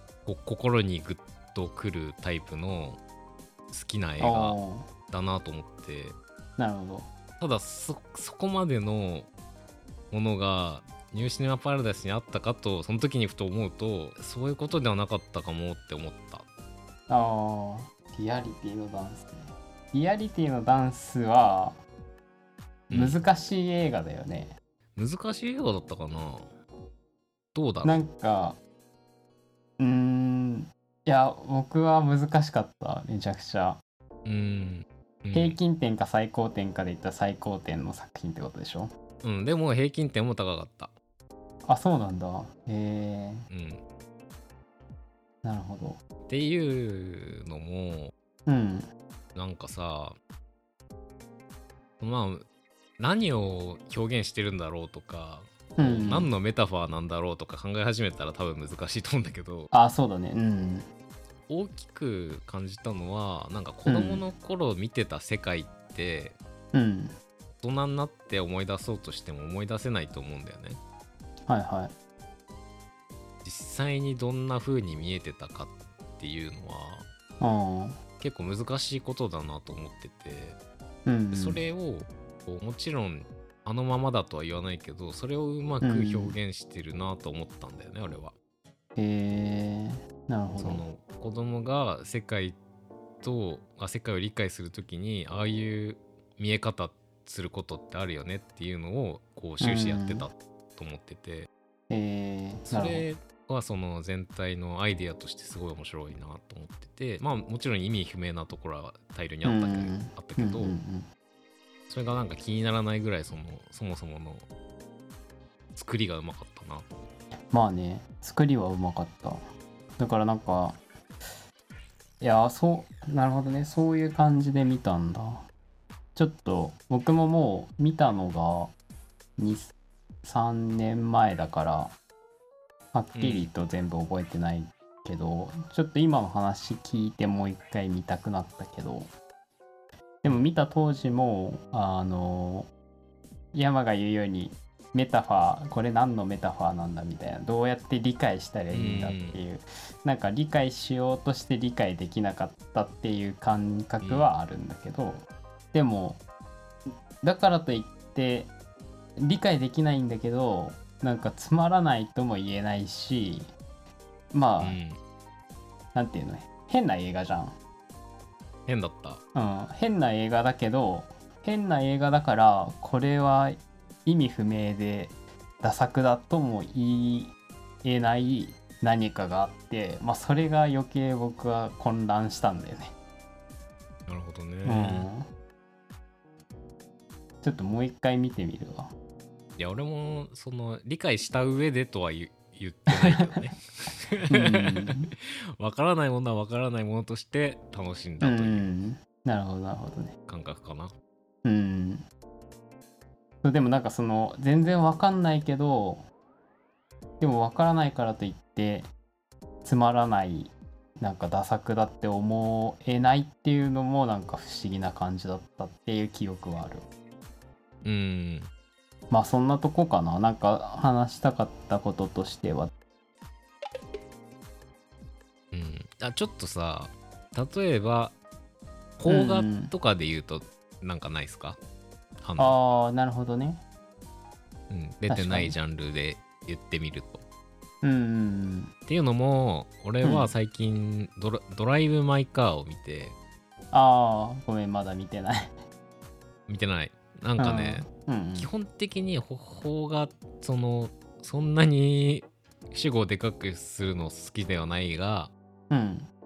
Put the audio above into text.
こう心にグッとくるタイプの好きな映あ画だなと思ってあなるほただそそこまでのものがニューシネマ・パラダイスにあったかとその時にふと思うとそういうことではなかったかもって思ったどああリアリティのダンスねリアリティのダンスはうん難しい映画だよね、難しい映画だったかなどうだろうなんかうーんいや僕は難しかっためちゃくちゃうん、うん平均点か最高点かで言ったら最高点の作品ってことでしょうん、でも平均点も高かったあそうなんだへえうんなるほどっていうのもうんなんかさまあ何を表現してるんだろうとか、うん何のメタファーなんだろうとか考え始めたら多分難しいと思うんだけどあそうだねうん大きく感じたのはなんか子どもの頃見てた世界って、うん大人になって思い出そうとしても思い出せないと思うんだよね。はいはい実際にどんな風に見えてたかっていうのはあ結構難しいことだなと思ってて。あうんそれをこうもちろんあのままだとは言わないけどそれをうまく表現してるなと思ったんだよね、俺は。へえなるほそどの子供が世界とあ世界を理解する時にああいう見え方することってあるよねっていうのをこう終始やってたと思ってて、へえそなるれはその全体のアイデアとしてすごい面白いなと思っててまあもちろん意味不明なところは大量にあったけど,、うんあったほけどど、うんうんそれがなんか気にならないぐらいそのそもそもの作りがうまかったなまあね作りはうまかっただからなんかいやーそうなるほどねそういう感じで見たんだちょっと僕ももう見たのが23年前だからはっきりと全部覚えてないけど、ちょっと今の話聞いてもう一回見たくなったけどでも見た当時もあの山が言うようにメタファーこれ何のメタファーなんだみたいなどうやって理解したらいいんだっていう、なんか理解しようとして理解できなかったっていう感覚はあるんだけど、でもだからといって理解できないんだけどなんかつまらないとも言えないしまあ、うん、なんていうのね変な映画じゃん変だったうん、変な映画だけど変な映画だからこれは意味不明でダ作だとも言えない何かがあって、まあ、それが余計僕は混乱したんだよね。なるほどうね、ん、ちょっともう一回見てみるわ。いや俺もその理解した上でとは言言ってないけどねうん わからないものはわからないものとして楽しんう、だというんなるほどなるほどね。感覚かなうん。そうでもなんかその全然わかんないけどでもわからないからといってつまらないなんかダサ作だって思えないっていうのもなんか不思議な感じだったっていう記憶はあるうんまあそんなとこかななんか話したかったこととしてはうんあちょっとさ例えば邦画とかで言うとなんかないですか、あのああなるほどねうん、出てないジャンルで言ってみるとうんうんっていうのも俺は最近ドラ,、ドライブ・マイ・カーを見てああごめんまだ見てない見てないなんかね、うんうん基本的に方がそのそんなに主語をでかくするの好きではないがうん